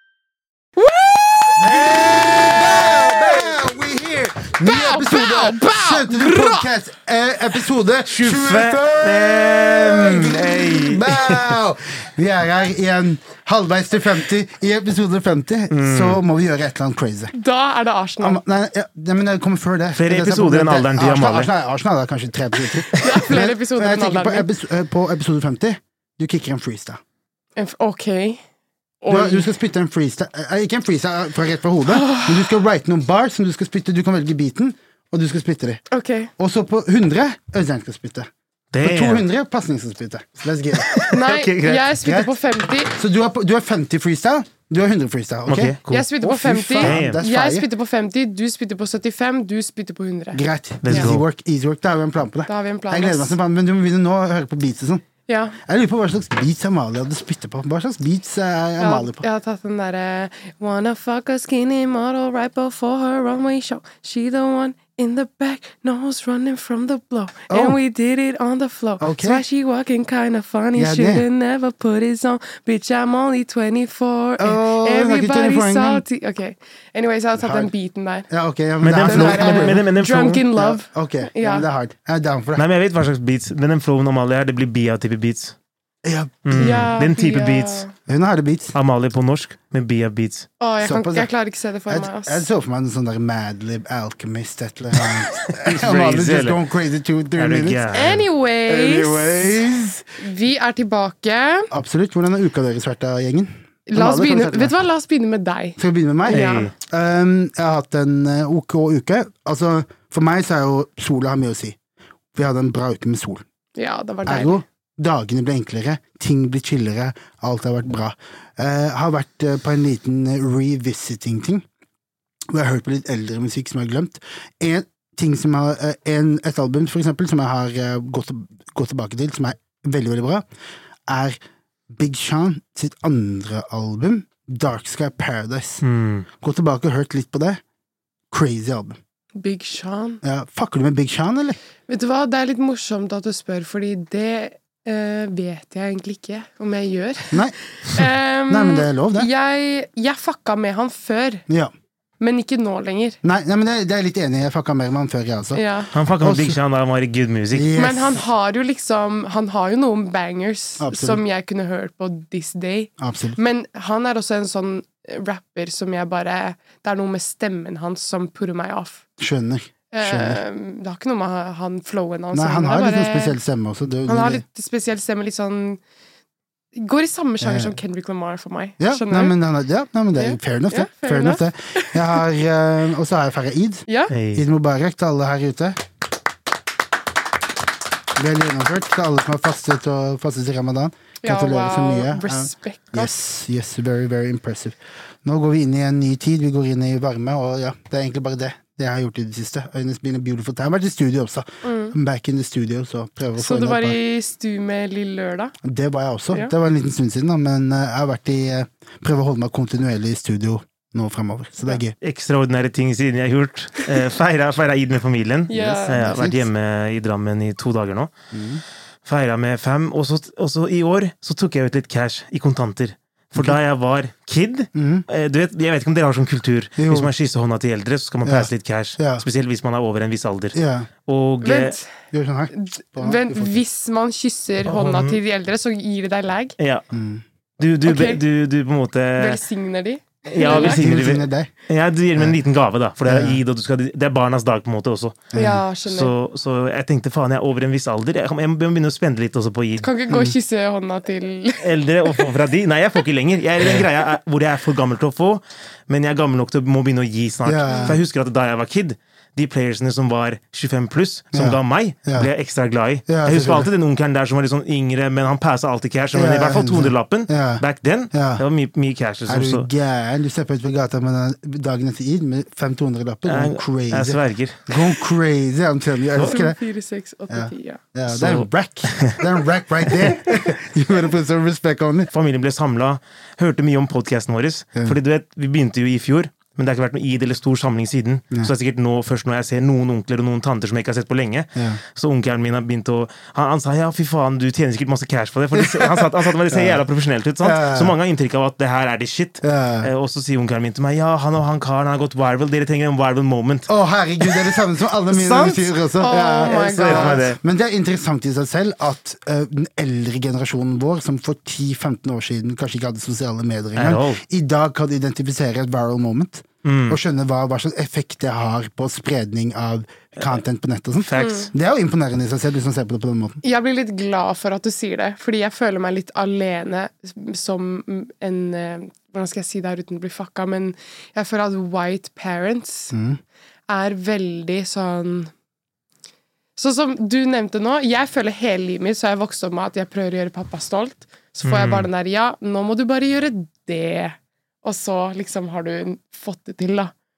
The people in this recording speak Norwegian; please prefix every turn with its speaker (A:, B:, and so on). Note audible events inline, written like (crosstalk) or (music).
A: Bow, we here! Ny episode av Kjente podcast, eh, episode 25!
B: Hey.
A: Bow! Vi er her igjen halvveis til 50. I episode 50
B: Mm.
A: så må vi gjøre et eller annet crazy.
C: Da er det Arsenal.
A: Am- Nei, ja, nei, men det kommer før det.
B: Flere
A: Det er det som er
B: episoder enn
A: problemet.
B: alderen til
A: Arsenal-
B: Amalie.
A: Arsenal, Arsenal er kanskje tre
B: (laughs)
A: episoder til.
C: Det er flere
A: Men-
C: episoder
A: men jeg
C: enn
A: tenker på,
C: alderen
A: epis- eh, på episode 50. Du kicker en freestyle.
C: F- Ok.
A: Du,
C: Oi.
A: du skal spytte en freestyle eh, Ikke en freestyle fra rett fra
B: (gasps)
A: hodet, men du skal write noen bars som du skal spytte. Du kan velge beaten, og du skal spytte de.
C: Ok.
A: Og så på 100 Øystein skal spytte. På
B: Damn.
A: 200 pasning skal spytte. Så Let's
B: (laughs)
A: get it.
C: Nei,
B: Ok, greit.
C: jeg spytter
A: Greit.
C: på 50.
A: Så du har, på- du har 50 freestyle, du har 100 freestyle. Ok?
B: Ok, cool.
C: Jeg spytter på
A: Å, fy faen,
C: 50.
A: that's
C: Jeg
A: fire.
C: spytter på 50, du spytter på 75, du spytter på 100.
A: Greit.
B: Let's
A: Easy
B: go.
A: work. easy work, Da har vi en plan på det.
C: Da har vi en plan,
A: jeg gleder meg
C: ass.
A: til planen, Men du må begynne nå å høre på beats og sånn.
C: Ja.
A: Jeg lurer på hva slags beats Amalie hadde spyttet på. Hva slags beats eh, er
C: Jeg har,
A: Amalie på?
C: jeg har tatt den derre Wanna fuck a skinny model right before her runway show. She the one in the back, nose running from the blow.
A: Oh.
C: And we did it on the floor.
A: Ok.
C: That's why she walking kinda funny.
A: Ja, det.
C: Should've never put it on. Bitch, I'm only 24. And
A: Åh, hun er ikke 24
C: everybody's
A: engang.
C: salty. Ok. Anyways, jeg har tatt den beaten der.
A: Ja, ok. Ja,
B: Men
A: det
B: den
A: er-
C: Den
B: flow-
A: det er-
B: men- men-
C: der,
B: men
C: eh,
B: den
C: Drunk
B: flowen-
C: in love.
A: Ja, ok, ja.
C: Ja.
A: men det er hard. Jeg er down for det.
B: Nei, men jeg vet hva slags beats. Men den flowen Amalie her, det blir bia-type beats. Mm.
A: Ja,
C: Ja,
B: Den type
C: ja.
B: beats.
A: hun har harde beats.
B: Amalie på norsk med bia-beats.
C: Åh, jeg, kan,
A: Såpass, ja.
C: jeg klarer ikke se det for
A: Jeg,
C: meg, ass.
A: jeg så for meg en sånn der Madlib Alchemist et eller
B: (laughs)
A: annet. (laughs)
B: Crazy,
A: Amalie just
B: eller?
A: going crazy two, three
B: Er du
A: minutes.
B: gæren?
C: Anyways,
A: Anyways.
C: vi er tilbake.
A: Absolutt. Hvordan har uka deres vært, da, gjengen?
C: La oss
A: Amalie, kan du
C: begynne,
A: starte med?
C: vet du hva, la oss begynne med deg.
A: Skal vi begynne med meg?
C: Ja.
A: Um, jeg har hatt en eh, ok uke. Altså, for meg så er jo sola har mye å si. Vi hadde en bra uke med sol.
C: Ja, det var deg.
A: Ergo, dagene ble enklere, ting blir chillere, alt har vært bra. Eh, har vært eh, på en liten eh, revisiting-ting, hvor jeg har hørt på litt eldre musikk som jeg har glemt. En ting som har, eh, en, et album, for eksempel, som jeg har eh, gått, gått tilbake til, som er veldig, veldig bra, er Big Sean sitt andre album, Dark Sky Paradise.
B: Mm.
A: Gå tilbake og hørt litt på det. Crazy album.
C: Big Sean.
A: Ja, fucker du med Big Sean, eller?
C: Vet du hva, det er litt morsomt at du spør, fordi det eh, vet jeg egentlig ikke om jeg gjør.
A: (laughs) Nei,
C: Em,
A: nei men det er lov, det.
C: jeg, jeg fucka med han før,
A: Ja.
C: men ikke nå lenger.
A: Nei, nei men det, det er jeg litt enig i. Jeg fucka mer med han før, jeg også.
C: Ja.
B: Han fucka med
A: Også-
B: Big Sean da han var i Good Music.
A: Yes.
C: Men han har jo liksom Han har jo noen bangers
A: Absolutt.
C: som jeg kunne hørt på this day.
A: Absolutt.
C: Men han er også en sånn rapper som jeg bare Det er noe med stemmen hans som putter meg off.
A: Skjønner. Skjønner.
C: Eh, det har ikke noe med ha- han flowen hans
A: Nei, han
C: det er
A: har litt
C: bare-
A: sånn spesiell stemme også. Det,
C: Han har litt spesiell stemme, litt sånn Går i samme sjanger
A: Eh.
C: som Kendrick Lamar for meg.
A: ja,
C: Skjønner
A: nei,
C: du?
A: men, han er, ja, nei, men det er
C: Ja.
A: fair enough, det.
C: Ja,
A: fair enough. det. Jeg har, eh, Og så har jeg feira id.
C: Ja?
B: Hey.
A: Id Mubarak til alle her ute. Vel gjennomført til alle som har fastet, og, fastet i ramadan.
C: ja,
A: Gratulerer så mye. Ja.
C: Respect, ass.
A: Yes, yes, very, very impressive. Nå går vi inn i en ny tid, vi går inn i varme, og ja, det er egentlig bare det. Det jeg har gjort i det siste. Øynes been a beautiful time. Jeg har vært i studio også. I'm Back in the studio, så prøver å få
C: Mm. Så
A: inn
C: du
A: et
C: var
A: par-
C: i stu med Lille Lørdag?
A: Det var jeg også.
C: Ja.
A: Det var en liten stund siden, da, men eh, jeg har vært i eh, Prøver å holde meg kontinuerlig i studio nå fremover, så det er gøy.
B: Ekstraordinære ting siden jeg har gjort. Eh, feira, feira id med familien.
C: Ja.
B: Eh, Jeg har vært hjemme i Drammen i to dager nå.
A: Mm.
B: Feira med fem. Og så, og så i år så tok jeg ut litt cash i kontanter. For da jeg var kid
A: Mhm.
B: eh, du vet, Jeg vet ikke om dere har sånn kultur.
A: Jo.
B: Hvis man kysser hånda til eldre, så skal man
A: Ja.
B: passe litt cash.
A: Ja.
B: Spesielt hvis man er over en viss alder.
A: Ja.
B: Og eh,
C: Vent,
A: Gjør sånn her. På-
C: vent,
A: du får-
C: hvis man kysser hånda til de eldre, så gir det deg lag?
B: eh, ja.
A: Mm.
B: du, du,
C: Ok.
B: du, du på en måte
C: Velsigner de?
A: eh,
B: Ja,
C: lag?
A: Ting
B: velsigner de.
A: finner deg.
B: Ja, du gir dem en liten gave, da. For det er
A: Ja.
B: id, og du skal, det er barnas dag på en måte også.
C: Ja,
B: Så,
C: skjønner.
B: så jeg tenkte faen, jeg er over en viss alder. Jeg, jeg må begynne å spende litt også på id.
C: Kan ikke gå og
A: Mm.
C: kysse hånda til
B: Eldre og få fra de. Nei, jeg får ikke lenger. Jeg er i den greia er- hvor jeg er for gammel til å få, men jeg er gammel nok til å må begynne å gi snart.
A: Ja.
B: For jeg husker at da jeg var kid, de playersene som var 25 pluss, som
A: Ja.
B: ga meg,
A: Ja.
B: ble jeg ekstra glad i.
A: Ja,
B: jeg
A: selvfølgelig.
B: husker alltid den onkelen der som var litt sånn yngre, men han passa alltid cash. Men
A: Ja,
B: I hvert fall
A: ja, ja.
B: 200-lappen
A: Ja.
B: back then.
A: Ja.
B: Det var mye, mye cash.
A: Er
B: Liksom,
A: du
B: så,
A: gæren? Du stepper ut på gata med den dagen etter id med 500-lapper. Go
B: jeg, jeg
A: crazy.
B: sverger.
A: Go crazy, I'm telling you. Jeg elsker
C: (laughs)
A: det.
C: 4, 6, 8, 10, ja.
A: Ja, det er
B: Så-
A: en rack. Det er en rack right there. (laughs) You better put some respect on it.
B: Familien ble samla, hørte mye om podkasten vår. Fordi du vet, vi begynte jo i fjor, men det har ikke vært noe id eller stor samling siden. Så det er sikkert nå, først når jeg ser noen onkler og noen tanter som jeg ikke har sett på lenge.
A: Ja.
B: Så onkelen min har begynt å han, han sa ja, fy faen, du tjener sikkert masse cash på det. For det, ser- han satt han satt med det ser jævla profesjonelt ut. sant?
A: Ja, ja, ja.
B: Så mange har inntrykk av at det her er det shit.
A: Ja.
B: Eh, Og så sier onkelen min til meg ja, han og han karen har gått viral. Dere trenger en viral moment.
A: Å, herregud, det er det samme som alle mine
B: Sant?
A: sier også.
C: Oh my
B: jeg ser for meg det.
A: Men det er interessant i seg selv at eh, den eldre generasjonen vår, som for 10-15 år siden kanskje ikke hadde sosiale medier
B: At all.
A: engang, i dag kan identifisere et viral moment. Og skjønne hva, hva slags effekt det har på spredning av content på nett. og sånt.
B: Facts.
A: Det er jo imponerende i seg selv, hvis man ser på det på den måten.
C: Jeg blir litt glad for at du sier det, fordi jeg føler meg litt alene som en eh, Hvordan skal jeg si det her uten å bli fucka, men jeg føler at white parents
A: Mm.
C: er veldig sånn Sånn som du nevnte nå, jeg føler hele livet mitt så har jeg vokst opp med at jeg prøver å gjøre pappa stolt. Så får jeg
A: Mm.
C: bare den der Ja, nå må du bare gjøre det. Og så liksom har du fått det til, da.